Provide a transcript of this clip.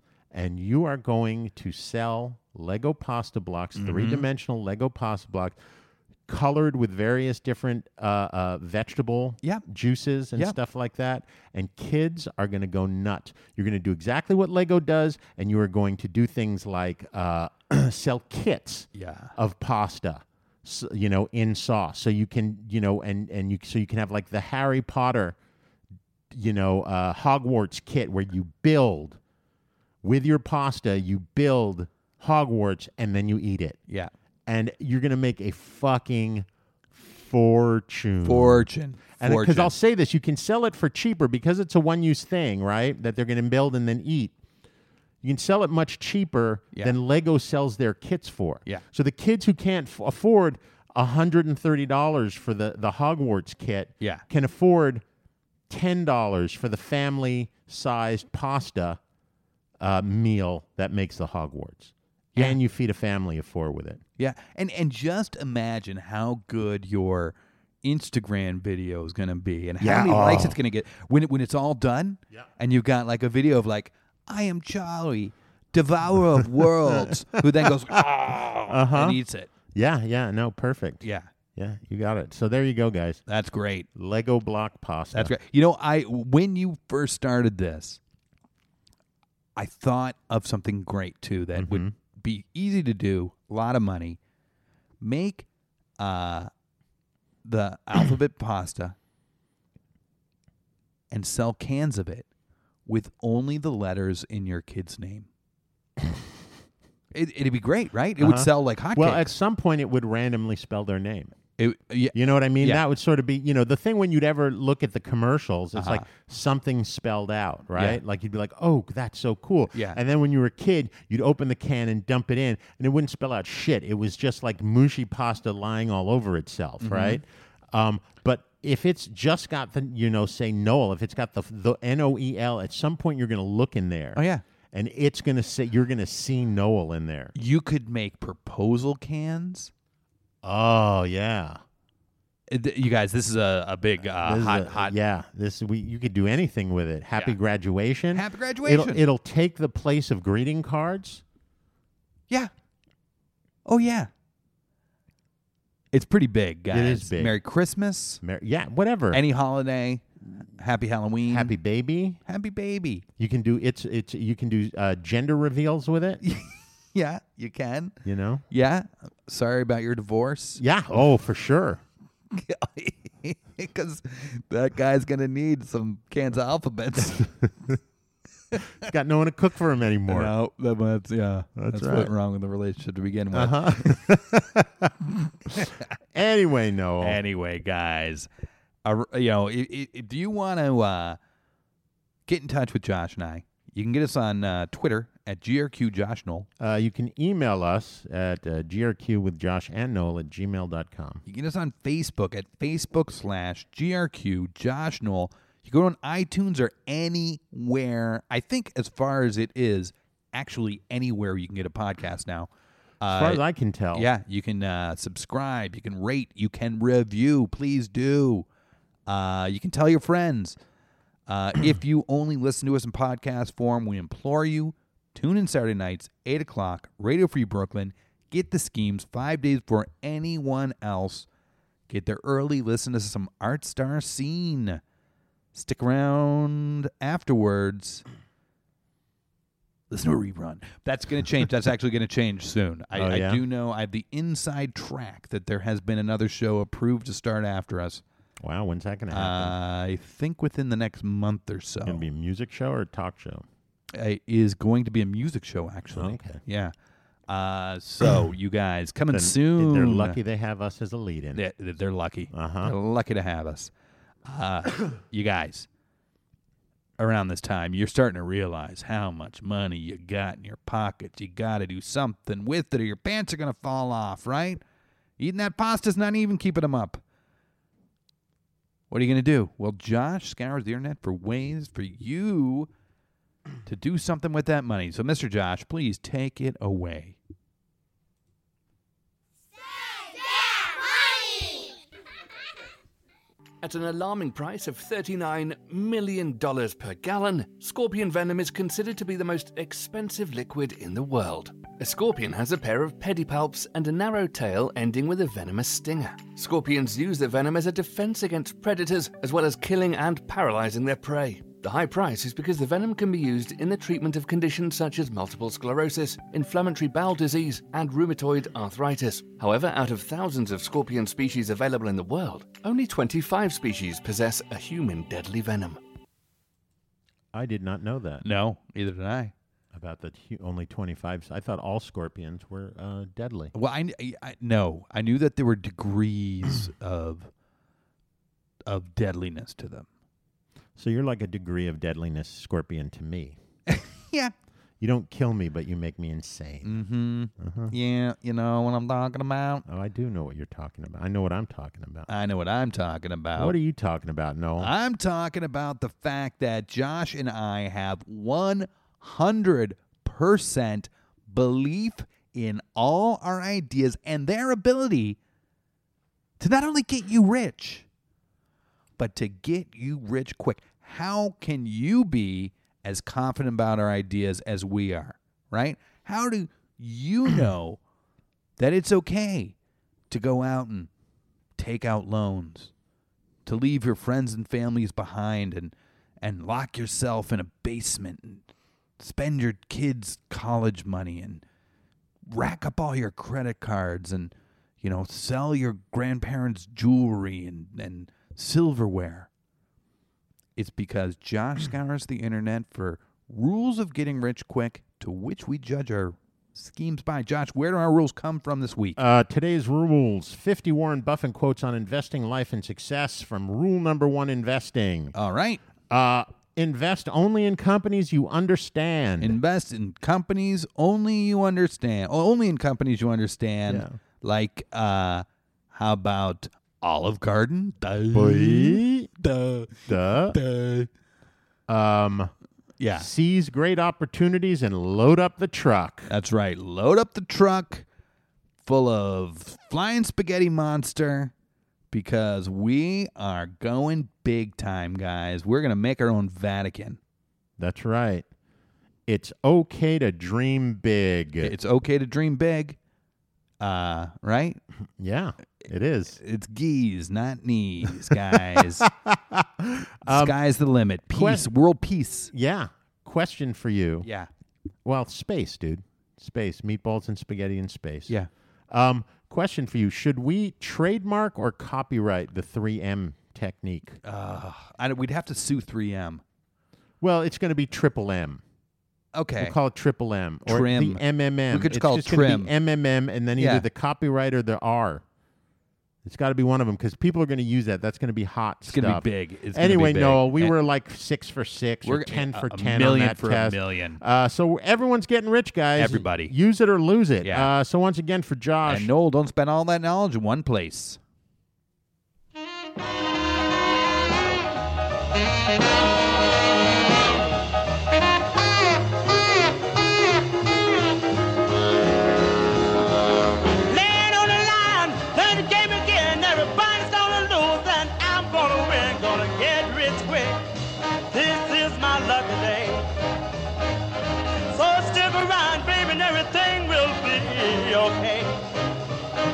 and you are going to sell Lego pasta blocks, three dimensional Lego pasta blocks, colored with various different uh, uh, vegetable Yep. juices and Yep. stuff like that. And kids are going to go nuts. You're going to do exactly what Lego does, and you are going to do things like uh, sell kits Yeah. of pasta. s you know, in sauce, so you can, you know, and and you so you can have like the Harry Potter, you know, uh, Hogwarts kit where you build with your pasta, you build Hogwarts and then you eat it. Yeah. And you're going to make a fucking fortune. Fortune. And because Fortune. I'll say this, you can sell it for cheaper because it's a one use thing, right? That they're going to build and then eat. You can sell it much cheaper Yeah. than Lego sells their kits for. Yeah. So the kids who can't f- afford $130 for the, the Hogwarts kit Yeah. can afford $10 for the family sized pasta uh, meal that makes the Hogwarts. And you feed a family of four with it. Yeah, and and just imagine how good your Instagram video is gonna be, and how Yeah, many likes oh. it's gonna get when it, when it's all done. Yeah. and you've got like a video of like, I am Charlie, devourer of worlds, who then goes, oh, and eats it. Yeah, yeah, no, perfect. Yeah, Yeah, you got it. So there you go, guys. that's great. Lego block pasta. That's great. You know, I when you first started this, I thought of something great too that would Mm-hmm. be easy to do, a lot of money. Make uh the alphabet pasta and sell cans of it with only the letters in your kid's name. it, it'd be great, right? It would Uh-huh. sell like hotcakes. Well, at some point, it would randomly spell their name. It- yeah, You know what I mean? Yeah. That would sort of be, you know, the thing when you'd ever look at the commercials, it's Uh-huh. like something spelled out, right? Like you'd be like, oh, that's so cool. Yeah. And then when you were a kid, you'd open the can and dump it in, and it wouldn't spell out shit. It was just like mushy pasta lying all over itself, Mm-hmm. right? Um, but if it's just got the, you know, say Noel, if it's got the, the N O E L, at some point you're going to look in there. Oh, yeah. And it's going to say, you're going to see Noel in there. you could make proposal cans. Oh, yeah. Uh, th- you guys, this is a, a big uh, This is hot a- hot. Yeah, this we you could do anything with it. Happy Yeah. graduation. Happy It'll, graduation. it'll take the place of greeting cards. Yeah. Oh yeah. It's pretty big, guys. is big. Merry Christmas. Mer- yeah, whatever. Any holiday. Happy Halloween. happy baby. Happy baby. You can do it's it's you can do uh, gender reveals with it. Yeah, you can. You know. Yeah. Sorry about your divorce. Yeah. Oh, for sure. Because that guy's gonna need some cans of alphabets. He's got no one to cook for him anymore. no, Oh, that- that's yeah. That's, Uh-huh. right. what's wrong with the relationship to begin with. Anyway, no. Anyway, guys, uh, you know, i i i- do you want to uh, get in touch with Josh and I? You can get us on uh, Twitter at grqjoshnol. Uh, you can email us at uh, grq with Josh and Noel at gmail.com. You can get us on Facebook at Facebook slash grqjoshnol. You go on iTunes or anywhere. I think as far as it is, actually anywhere you can get a podcast now. Uh, As far as I can tell. Yeah, you can uh, subscribe, you can rate, you can review. Please do. Uh, you can tell your friends. Uh, if you only listen to us in podcast form, we implore you tune in Saturday nights, 8 o'clock, Radio Free Brooklyn. Get the schemes five days before anyone else. Get there early, listen to some Art Star scene. Stick around afterwards Listen to a rerun. That's going to change. That's actually going to change soon. I, Oh, yeah? I do know. I have the inside track that there has been another show approved to start after us. uh, Wow, when's that gonna happen? I think within the next month or so. Uh-huh. gonna be a music show or a talk show? uh, is going to be a music show actually. Okay. Yeah. Uh, so you guys coming soon. They're lucky they have us as a lead in. They- They're, lucky. Uh-huh. They're lucky to have us. Uh, you guys, around this time, you're starting to realize how much money you got in your pockets. You got to do something with it, or your pants are gonna fall off. Right? Eating that pasta's not even keeping them up. What are you gonna do? Well, Josh scours the internet for ways for you to do something with that money. So, Mr. Josh, please take it away. At an alarming price of $39 million per gallon, scorpion venom is considered to be the most expensive liquid in the world. A scorpion has a pair of pedipalps and a narrow tail ending with a venomous stinger. Scorpions use their venom as a defense against predators, as well as killing and paralyzing their prey. The high price is because the venom can be used in the treatment of conditions such as multiple sclerosis, inflammatory bowel disease, and rheumatoid arthritis. However, out of thousands of scorpion species available in the world, only 25 species possess a human deadly venom. I did not know that No, either did I. about the hu- only twenty five. I thought all scorpions were uh, deadly. Well, I, I- I no, I knew that there were degrees of of deadliness to them. So you're like a degree of deadliness scorpion to me. Yeah, You don't kill me, but you make me insane. mm-hmm. yeah, you know what I'm talking about. Oh, I do know what you're talking about. I know what I'm talking about. I know what I'm talking about. What are you talking about, Noel? I'm talking about the fact that Josh and I have 100% belief in all our ideas and their ability to not only get you rich, but to get you rich quick. How can you be as confident about our ideas as we are, right? How do you know that it's okay to go out and take out loans? to leave your friends and families behind and and lock yourself in a basement and spend your kids college money and rack up all your credit cards and you know sell your grandparents jewelry and and silverware it's because Josh scours the internet for rules of getting rich quick to which we judge our schemes by Josh where do our rules come from this week Uh, today's rules 50 Warren Buffett quotes on investing life and success from rule number one investing. all right Uh, invest only in companies you understand. Invest in companies only you understand. Oh, only in companies you understand. Yeah. Like, uh, how about Olive Garden? Duh. Boy. Duh. Duh. Duh. Um, Yeah, Seize great opportunities and load up the truck. that's right. Load up the truck full of flying spaghetti monster because we are going big time, guys. We're gonna make our own Vatican. That's right. It's okay to dream big. It's okay to dream big, uh, right? yeah, it is. It's geese, not knees, guys. Sky's the limit. Peace, quest- world peace. Yeah. Question for you. Yeah, Well, space, dude. Space. Meatballs and spaghetti in space. yeah. Um, question for you: Should we trademark or copyright the 3M technique? Uh. I, we'd have to sue 3M. Well, it's going to be triple M. Okay, We'll call it triple M or Trim. the MMM. We could it's call it just gonna trim. be MMM, and then either Yeah. the copyright or the R. It's got to be one of them because people are going to use that. That's going to be hot. It's gonna be stuff. big. It's gonna be anyway, big. Noel, we And- were like six for six We're or ten a- for a ten million on that for a test. million. Uh, so everyone's getting rich, guys. Everybody. use it or lose it. Yeah. Uh, so once again, for Josh, and Noel, don't spend all that knowledge in one place. Land on the line, play the game again. Everybody's gonna lose, and I'm gonna win. Gonna get rich quick. This is my lucky day. So stick around, baby, and everything will be okay.